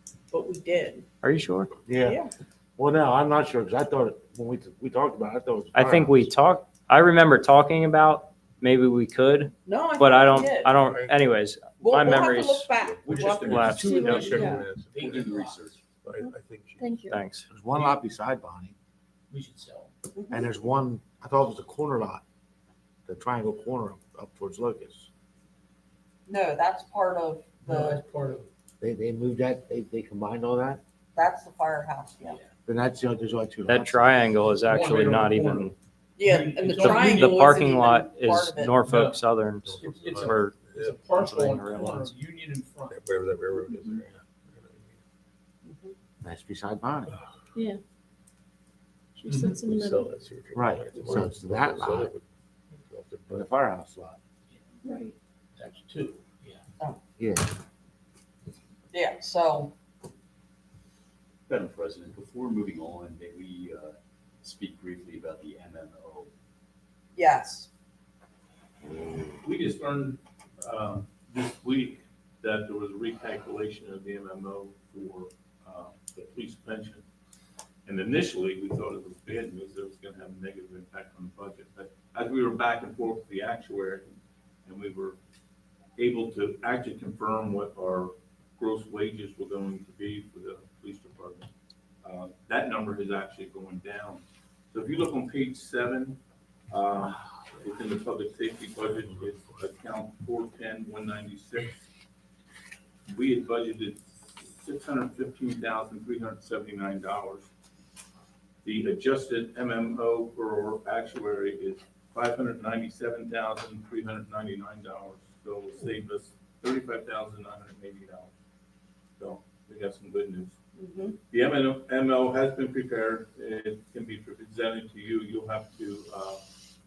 but we did. Are you sure? Yeah, well, no, I'm not sure, because I thought, when we, we talked about it, I thought it was. I think we firehouse. talked, I remember talking about, maybe we could, No, I but I think don't, we did. I don't, anyways, We'll- my we'll have to memories- Look back. We We'll just have to- Last- Two Yeah. industrial Yeah. minutes. They We'll do the research. I, I think she- Thank you. thanks. There's one lot beside Bonnie, We should sell. Mhm. and there's one, I thought it was a corner lot, the triangle corner up- up towards Locust. No, that's part of No, the, That's part of. They, they moved that, they, they combined all that, that's the firehouse, yeah. then that's, the only- there's only two lots. That triangle is actually Corner, not corner. even, Yeah, It's and the on- triangle. the isn't parking even lot part is of it. No. Norfolk Southern, It's- it's a- or It's a what I parcel on didn't the corner realize. of Union and Front. wherever that railroad is. there, That's beside Bonnie. She sits in the We Mm-hmm. sell middle. that secret. Right, so it's that Sell it. Or the firehouse lot. Right. That's two, yeah. Yeah. Yeah, so, Madam President, before moving on, may we uh, speak briefly about the MMO? yes. We just learned um, this week that there was a recalculation of the MMO for uh, the police pension. And initially, we thought it was bad news, that it was going to have a negative impact on the budget. But as we were back and forth with the actuary, and we were able to actually confirm what our gross wages were going to be for the police department, uh, that number is actually going down. So if you look on page seven, uh, within the public safety budget, it's account four ten one ninety-six. We had budgeted six hundred fifteen thousand three hundred seventy-nine dollars. The adjusted MMO for our actuary is five hundred ninety-seven thousand three hundred ninety-nine dollars. So it will save us thirty-five thousand nine hundred eighty dollars. So we got some good news. Mhm. The MNO MO has been prepared. It can be presented to you. You'll have to uh,